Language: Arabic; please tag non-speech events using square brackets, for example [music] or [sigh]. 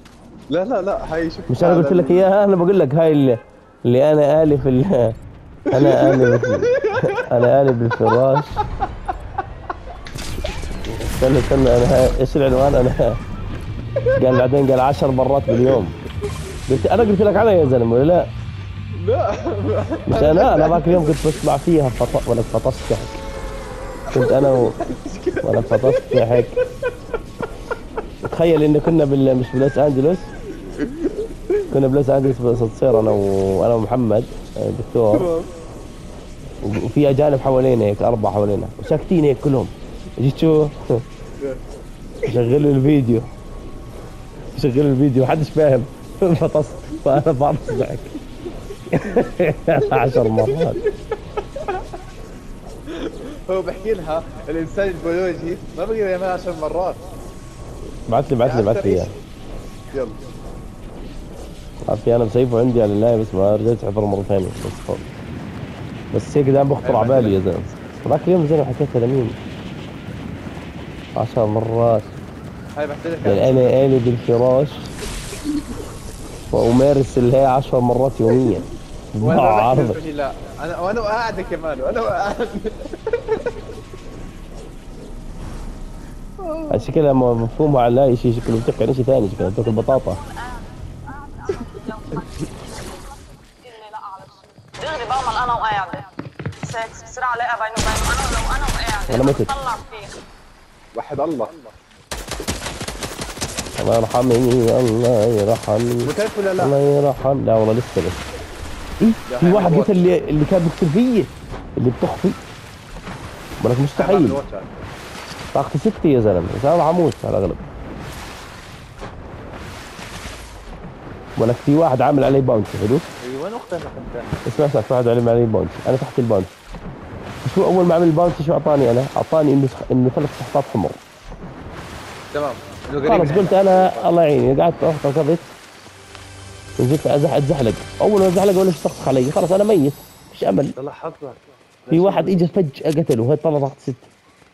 لا لا لا هاي شوف مش أنا قلت لك إياها؟ أنا بقول لك هاي اللي, اللي أنا الف ال... أنا الف أنا الف بالفراش. استنى استنى أنا ها- إيش العنوان؟ أنا قال بعدين قال عشر مرات باليوم. قلت أنا قلت لك عنها يا زلمة ولا لا؟ لا. مش أنا أنا ذاك اليوم كنت بسمع فيها فط... ولا فطست ضحك. كنت أنا و... ولا فطست ضحك. تخيل إن كنا بال... مش بلوس أنجلوس. كنا بلوس أنجلوس بس تصير أنا وأنا ومحمد آه، دكتور تمام وفي أجانب حوالينا هيك أربعة حوالينا. وساكتين هيك كلهم. جيت شو؟ شغلوا الفيديو. شغلوا الفيديو. محدش فاهم. فطست فأنا بعرف ضحك [laughs] عشر مرات. هو بحكي لها الإنسان البيولوجي ما بقدر يعملها عشر مرات. بعت لي بعت لي بعت لي يلا. عارف أنا مسيفه عندي على الله بس ما رجعت احضره مرة ثانية. بس فضل. بس هيك دائما بخطر على بالي يا زلمه ذاك اليوم زلمه حكيتها لمين؟ عشر مرات. هاي بحكي لك قال أنا آلي بالفراش وأمارس اللي هي عشر مرات يوميا. عارض بحكي لا أنا وأنا قاعدة كمان وأنا قاعد. عشان كذا ما مفهومها على شيء شكله بتحكي شيء ثاني شكله بتاكل بطاطا. دغري بعمل أنا وقاعده سكس وبينه أنا لو أنا وقاعده متت. فيه وحد الله. الله يرحمني الله يرحمني ولا لا؟ الله يرحم. لا والله لسه لسه إيه؟ في واحد قتل اللي اللي كان بيقتل فيي اللي بتخفي. ولك مستحيل. طاقتي ستة يا زلمة راح أموت على الأغلب. ولك في واحد عامل علي باونتي حلو؟ اي وين أختك أنت؟ اسمع اسمع في واحد عامل علي باونتي أنا تحت الباونتي شو أول ما عمل الباونتي شو أعطاني أنا؟ أعطاني إنه إنه ثلاث تحطات حمر. تمام. خلص من قلت أنا الله يعيني قعدت رحت ركضت نزلت ازح أتزحلق. أول ما أتزحلق ولا يطخ علي. خلص أنا ميت. مش أمل. في واحد اجى فجأة قتله هاي طلع ضغط ست.